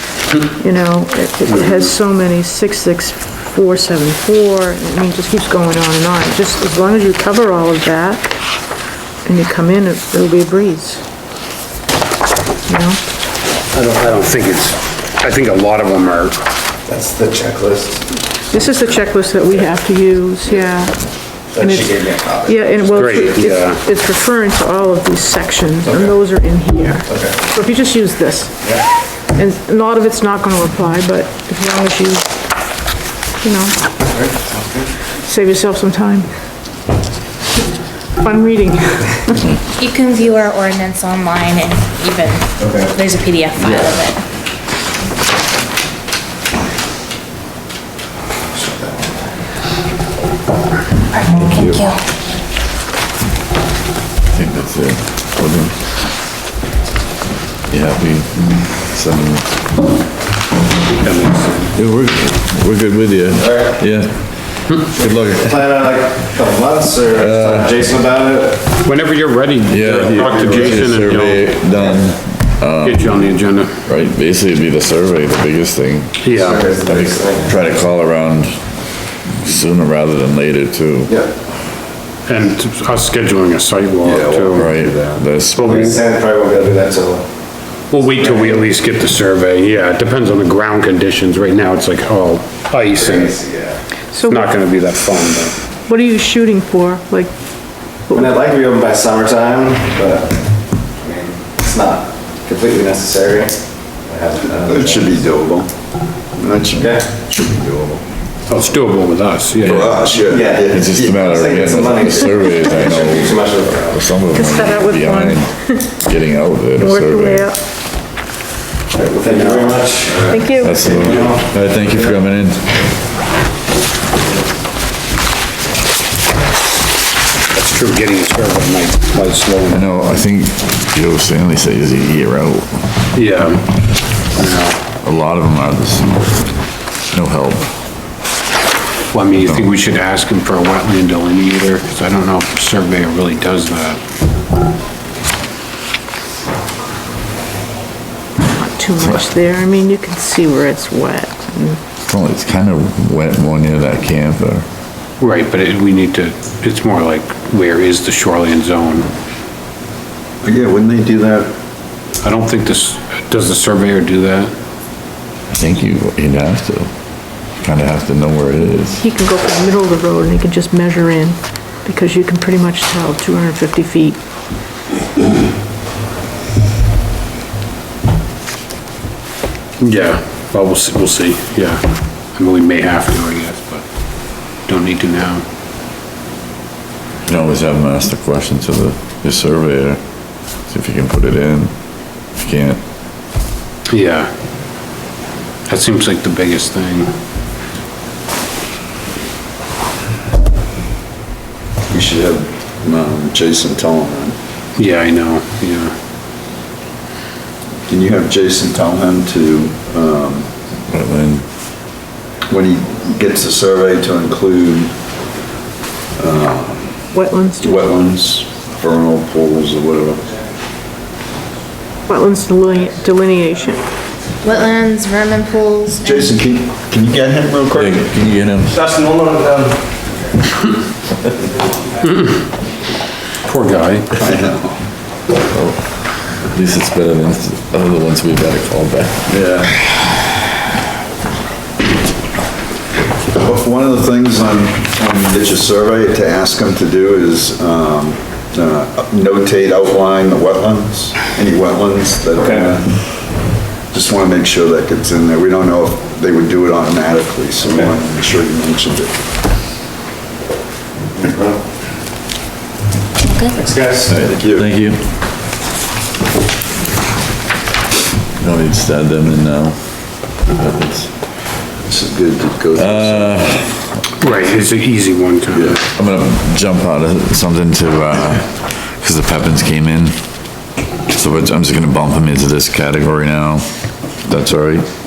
You know, it it has so many, 66474, I mean, it just keeps going on and on. Just as long as you cover all of that, and you come in, it- it'll be a breeze. You know? I don't, I don't think it's, I think a lot of them are, That's the checklist This is the checklist that we have to use, yeah. that And she it's- gave me a copy. Yeah, and well, Great, it's- yeah. it's it's referring to all of these sections, and Okay. those are in here. Okay. So if you just use this, Yeah. and a lot of it's not gonna apply, but as long as you, you know, All right, sounds good. save yourself some time. Fun reading. You can view our ordinance online and even, Okay. there's a PDF file of it. Thank you. I think that's it. Hold on. Yeah, we, some, Yeah, we're, we're good with you. Alright. Yeah. Good luck. Plan on like a couple months or Uh, talk to Jason about it? whenever you're ready, uh, Yeah. talk to Jason and Survey um, he'll Done, get you on the agenda. right, basically it'd be the survey, the biggest thing. Or Yeah, is I it- think Try to call around sooner rather than later too. Yeah. and us scheduling a site Yeah, walk well, too. Right, that's, But we- Sam probably won't be able to do that till, We'll wait till we at least get the survey, yeah, it depends on the ground conditions, right now it's like, oh, ice and it's yeah. So not gonna be that fun, but. what are you shooting for? Like, And I'd like to be open by summertime, but, I mean, it's not completely necessary. I haven't done It should be doable. That should, Yeah. should be doable. Oh, It's doable with us, For yeah. us, yeah. Yeah. it's just a matter of Save getting some money. the surveys, I Shouldn't be Too know, much of a, some of them Just set up are with one. behind getting out with the work your way survey. up. All right, well, thank you very much. Thank you. Absolutely. All right, thank you for coming in. It's true, getting a survey might, might slow I know, I think Joe Stanley says a year out. Yeah. Yeah. A lot of them are this, no help. Well, I mean, you think we should ask him for a wetland delineator, because I don't know if the surveyor really does that. Not too much there. I mean, you can see where it's wet. Well, it's kind of wet more near that camper. Right, but it, we need to, it's more like, where is the shoreline zone? Yeah, wouldn't they do that? I don't think this, does the surveyor do that? I think you, you'd have to, kind of have to know where it is. He can go from the middle of the road and he can just measure in, because you can pretty much tell 250 feet. Yeah, well, we'll, see- we'll see, yeah. I mean, we may have to, I guess, but don't need to now. You can always have them ask the question to the, the surveyor, see if you can put it in. If you can't, Yeah. That seems like the biggest thing. We should have, um, Jason tell him. Yeah, I know, yeah. Can you have Jason tell him to, put it in. when he gets the survey, to include Wetlands, wetlands, vernal pools or whatever? wetlands deline- delineation. Wetlands, vermin pools. and- Jason, can, can you get him real quick? Yeah, Can you get him? Justin, one more, um, Poor guy. I know. At least it's better than the other ones we've had to call back. Yeah. But One of the things on, on Ditch a Survey to ask them to do is, um, uh, notate, outline the wetlands, any wetlands that, uh, just wanna make sure that gets in there. We don't know if they would do it automatically, so we wanna make sure you mentioned it. thanks, guys. Thank you. Thank you. No need to stab them in now. That's- This is good to go through. Right, it's an easy one, kind of. I'm gonna jump out of something to, uh 'cause cause the Pepins came in. So we're- I'm just gonna bump them into this category now. That's all right.